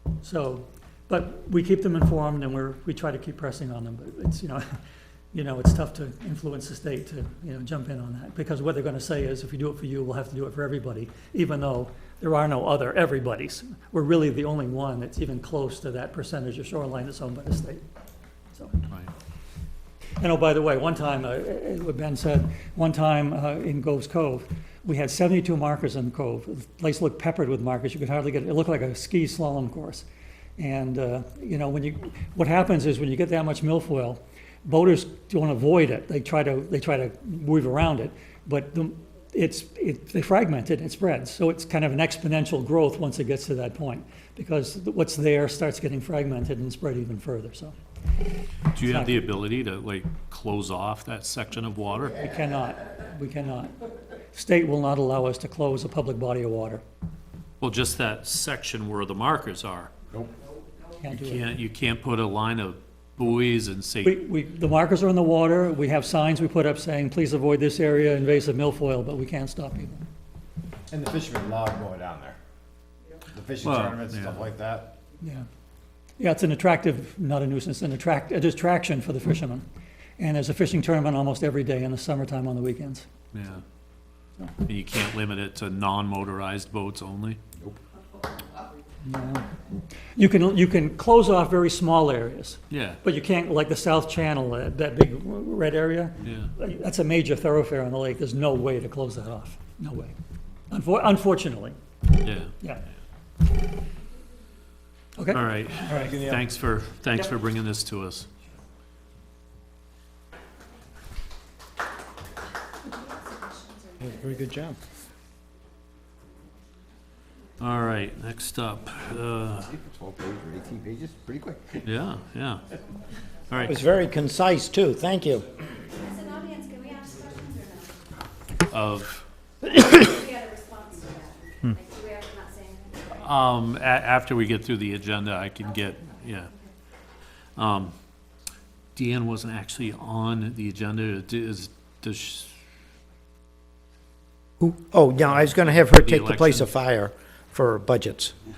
So, but we keep them informed and we're, we try to keep pressing on them, but it's, you know, you know, it's tough to influence the state to, you know, jump in on that, because what they're gonna say is, if you do it for you, we'll have to do it for everybody, even though there are no other everybody's. We're really the only one that's even close to that percentage of shoreline that's owned by the state, so. Right. And oh, by the way, one time, uh, uh, what Ben said, one time uh, in Gove's Cove, we had 72 markers in the cove. The place looked peppered with markers. You could hardly get, it looked like a ski slalom course. And, uh, you know, when you, what happens is when you get that much milfoil, boaters don't avoid it. They try to, they try to weave around it. But the, it's, it, they fragment it, it spreads. So it's kind of an exponential growth once it gets to that point. Because what's there starts getting fragmented and spread even further, so Do you have the ability to like close off that section of water? we cannot, we cannot. State will not allow us to close a public body of water. Well, just that section where the markers are. Can't do it. Can't, you can't put a line of buoys and We, say, we, the markers are in the water, we have signs we put up saying, please avoid this area, invasive milfoil, but we can't stop people. And the fishermen love going down there. The fishing Well, tournaments, and stuff yeah. like that. Yeah. Yeah, it's an attractive, not a nuisance, an attract, a distraction for the fishermen. And there's a fishing tournament almost every day in the summertime on the weekends. yeah. And you can't limit it to non-motorized boats only? Yeah. You can, you can close off very small areas, Yeah, but you can't, like the South Channel, uh, that big r- red area, yeah. that's a major thoroughfare on the lake, there's no way to close that off, no way. Unfor- Unfortunately, Yeah, yeah. Okay, all all right. right. Thanks for, thanks for bringing this to us. Very good job. All right, next up, uh, Twelve pages or eighteen pages, pretty quick. yeah, yeah. All It right, was very concise, too, thank you. As an audience, can we ask questions or of, no? We had a response to that. Like, do we have to not say anything? um, a- after we get through the agenda, I can get, yeah. Um, Deanne wasn't actually on the agenda, D- is, does, sh- Who, oh, yeah, I was gonna have her take the place election. of fire for budgets.